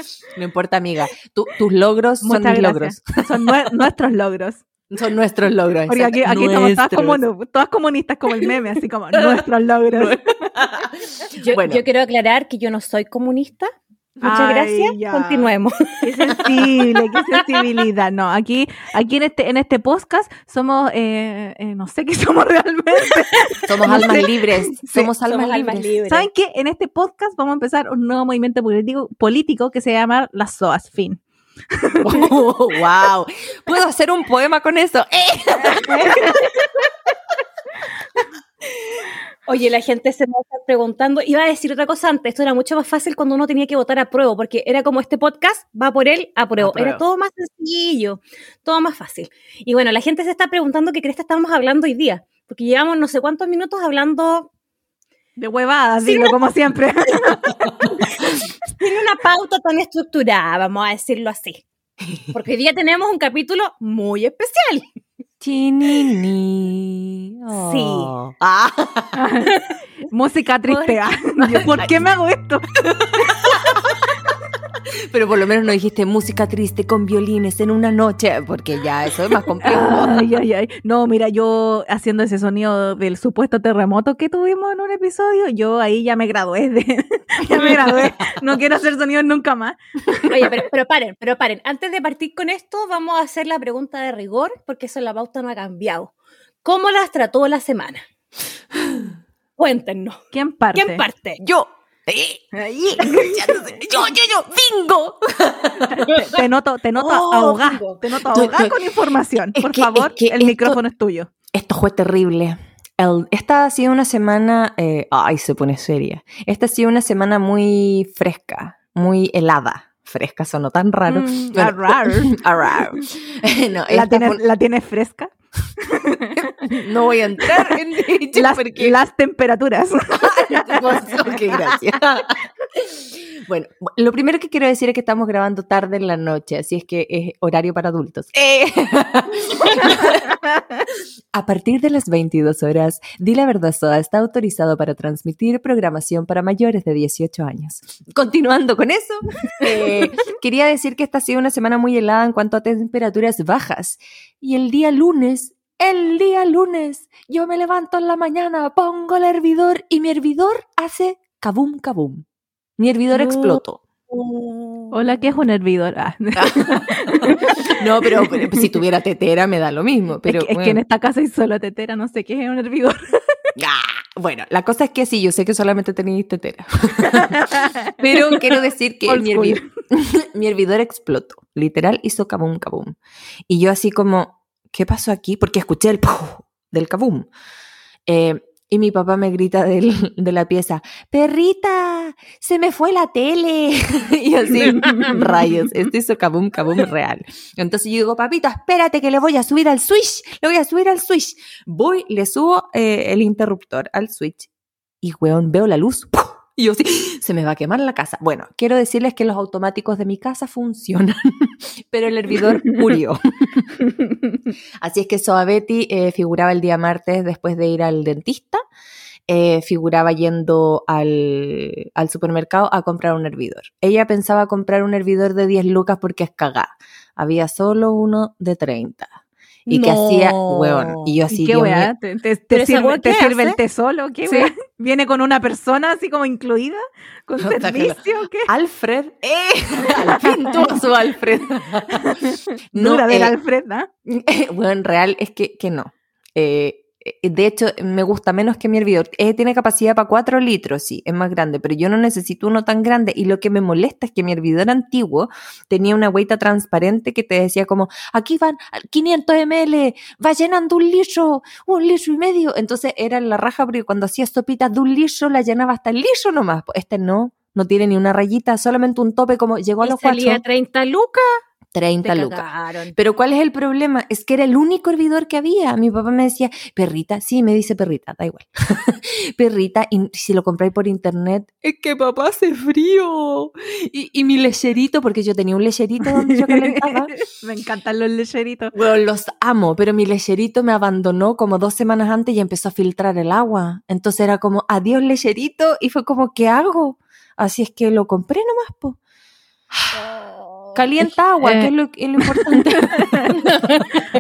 No importa, amiga. Tu- tus logros son mis gracias. Son nue- nuestros logros. logros. Son nuestros logros. Porque aquí, estamos todas, como, todas comunistas como el meme, así como nuestros logros. Yo, Bueno. yo quiero aclarar que yo no soy comunista. Muchas Ay, gracias. ya. Continuemos. Qué sensible, qué sensibilidad. No, aquí, aquí en este, en este podcast somos, eh, eh, no sé qué somos realmente. Somos No almas sé. libres. Somos almas Somos almas libres. libres. ¿Saben qué? En este podcast vamos a empezar un nuevo movimiento político, político que se llama las SOAS, fin. Oh, wow. Puedo hacer un poema con eso. ¡Eh! Oye, la gente se me estar preguntando. Iba a decir otra cosa antes. Esto era mucho más fácil cuando uno tenía que votar a prueba, porque era como este podcast va por él a prueba. Era todo más sencillo, todo más fácil. Y bueno, la gente se está preguntando qué crees que estamos hablando hoy día, porque llevamos no sé cuántos minutos hablando De huevadas, digo, como siempre. sin una pauta tan estructurada, vamos a decirlo así. Porque hoy día tenemos un capítulo muy especial. Chinini. Oh. Ah. Música triste. ¿Por qué me hago esto? Pero por lo menos no dijiste música triste con violines en una noche, porque ya eso es más complejo. Ay, ay, ay. No, mira, yo haciendo ese sonido del supuesto terremoto que tuvimos en un episodio, yo ahí ya me gradué de, ya me gradué. No quiero hacer sonidos nunca más. Oye, pero, pero paren, pero paren. Antes de partir con esto, vamos a hacer la pregunta de rigor, porque eso en la pauta no ha cambiado. ¿Cómo las trató la semana? Cuéntenos. ¿Quién parte? ¿Quién parte? Yo. Ahí. Yo, yo, yo, bingo. Te, te noto, te noto Oh, bingo. Te noto estoy- con información. Por que- favor, es que el esto- micrófono es tuyo. Esto fue terrible. El- esta ha sido una semana. eh, ay, se pone seria. Esta ha sido una semana muy fresca, muy helada. Fresca sonó tan raro. Mm, Bueno, arrar. arrar. no, ¿La esta tienes, fue- ¿La tienes fresca? no voy a entrar en Las, porque. las temperaturas. Ok, gracias. Bueno, lo primero que quiero decir es que estamos grabando tarde en la noche, así es que es horario para adultos. Eh. A partir de las 22 horas, Di la Verdad Soa está autorizado para transmitir programación para mayores de 18 años. Continuando con eso, eh, quería decir que esta ha sido una semana muy helada en cuanto a temperaturas bajas. Y el día lunes el día lunes yo me levanto en la mañana, pongo el hervidor y mi hervidor hace kabum kabum. Mi hervidor explotó. Hola, ¿qué es un hervidor? Ah. no, pero, si tuviera tetera me da lo mismo. Pero, es, que, en esta casa hay solo tetera, no sé qué es un hervidor. Ah, bueno, la cosa es que sí, yo sé que solamente tenéis tetera. pero quiero decir que mi hervidor, mi hervidor explotó. Literal hizo kabum kabum. Y yo así como, ¿qué pasó aquí? Porque escuché el del kabum. Eh, y mi papá me grita de la pieza, perrita, se me fue la tele. y así, rayos, esto hizo kabum, kabum real. Entonces yo digo, papito, espérate que le voy a subir al switch, le voy a subir al switch. Voy, le subo eh, el interruptor al switch y, weón, veo la luz. Y yo sí, se me va a quemar la casa. Bueno, quiero decirles que los automáticos de mi casa funcionan, pero el hervidor murió. Así es que Soa Betty eh, figuraba el día martes después de ir al dentista. Eh, figuraba yendo al, al, supermercado a comprar un hervidor. Ella pensaba comprar un hervidor de 10 lucas porque es cagada. Había solo uno de 30 y que hacía, weón, y yo así, ¿Qué weá? ¿Te, te, sirve, ¿te sirve el té solo? ¿Qué ¿Sí? ¿Viene con una persona así como incluida? ¿Con servicio? ¿Qué? Alfred, ¡eh! Al fin su Alfred. no, Dura eh, Alfred, ¿no? bueno, real es que, que no. Eh, de hecho, me gusta menos que mi hervidor. Eh, tiene capacidad para 4 litros, sí, es más grande, pero yo no necesito uno tan grande. Y lo que me molesta es que mi hervidor antiguo tenía una hueita transparente que te decía como, aquí van 500 ml, va llenando un litro, un litro y medio. Entonces era la raja, porque cuando hacía sopitas de un litro la llenaba hasta el litro nomás. Este no, no tiene ni una rayita, solamente un tope como llegó a los salía 30 lucas. 30 lucas. Pero ¿cuál es el problema? Es que era el único hervidor que había. Mi papá me decía, perrita, sí, me dice perrita, da igual. perrita, y si lo compráis por internet, es que papá hace frío. Y, y, mi lecherito, porque yo tenía un lecherito donde yo calentaba. me encantan los lecheritos. Bueno, los amo, pero mi lecherito me abandonó como dos semanas antes y empezó a filtrar el agua. Entonces era como, adiós lecherito, y fue como, ¿qué hago? Así es que lo compré nomás, po. Calienta agua, que es lo, importante.